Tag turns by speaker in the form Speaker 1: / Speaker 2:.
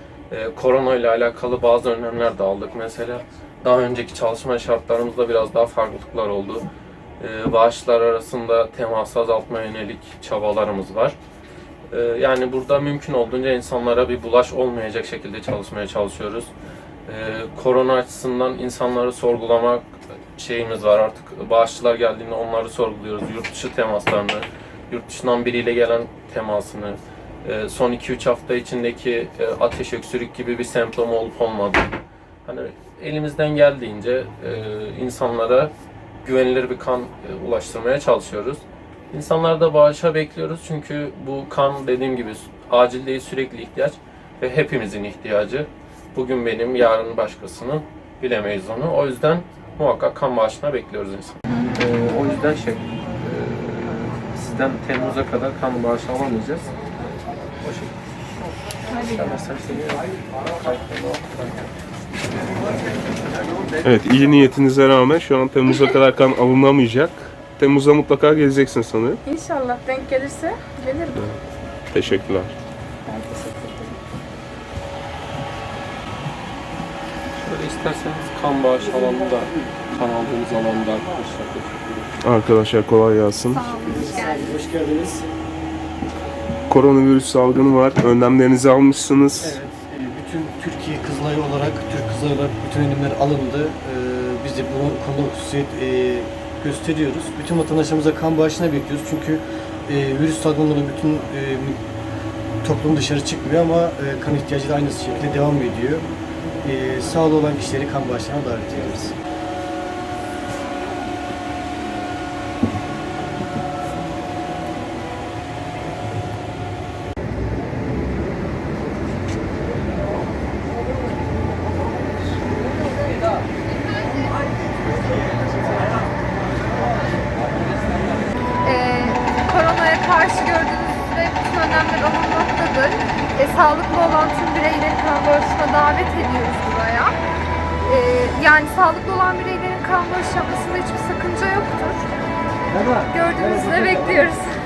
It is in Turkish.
Speaker 1: e, korona ile alakalı bazı önlemler de aldık. Mesela daha önceki çalışma şartlarımızda biraz daha farklılıklar oldu. E, bağışlar arasında teması azaltmaya yönelik çabalarımız var. E, yani burada mümkün olduğunca insanlara bir bulaş olmayacak şekilde çalışmaya çalışıyoruz. E, korona açısından insanları sorgulamak şeyimiz var artık. Bağışçılar geldiğinde onları sorguluyoruz. Yurt dışı temaslarını, yurt dışından biriyle gelen temasını, son 2-3 hafta içindeki e, ateş öksürük gibi bir semptom olup olmadı. Hani elimizden geldiğince e, insanlara güvenilir bir kan e, ulaştırmaya çalışıyoruz. İnsanları da bağışa bekliyoruz çünkü bu kan dediğim gibi acil değil sürekli ihtiyaç ve hepimizin ihtiyacı. Bugün benim, yarın başkasının bilemeyiz onu. O yüzden muhakkak kan bağışına bekliyoruz insan. Ee, o yüzden şey, e, sizden Temmuz'a kadar kan bağışı alamayacağız. O şekilde.
Speaker 2: Hadi.
Speaker 3: Evet, iyi niyetinize rağmen şu an Temmuz'a kadar kan alınamayacak. Temmuz'a mutlaka geleceksin sanırım.
Speaker 2: İnşallah denk gelirse gelirim.
Speaker 3: Teşekkürler.
Speaker 2: Ben teşekkür ederim.
Speaker 1: Şöyle isterseniz kan bağışı alanında, kan aldığımız alanda arkadaşlar.
Speaker 3: Arkadaşlar kolay gelsin.
Speaker 2: Sağ olun. Hoş geldiniz.
Speaker 4: Hoş geldiniz.
Speaker 3: Koronavirüs salgını var. Önlemlerinizi almışsınız.
Speaker 4: Evet, Türkiye Kızılayı olarak, Türk Kızılayı olarak bütün önlemler alındı. E, Biz de bunu konuda hususiyet e, gösteriyoruz. Bütün vatandaşlarımıza kan bağışına bekliyoruz. Çünkü e, virüs salgınları bütün e, toplum dışarı çıkmıyor ama e, kan ihtiyacı da aynı şekilde devam ediyor. E, sağlığı olan kişileri kan bağışlarına davet ediyoruz.
Speaker 5: Sağlıklı olan tüm bireyleri kan bağışına davet ediyoruz buraya. Ee, yani sağlıklı olan bireylerin kan bağışı yapmasında hiçbir sakınca yoktur. Gördüğünüz üzere bekliyoruz.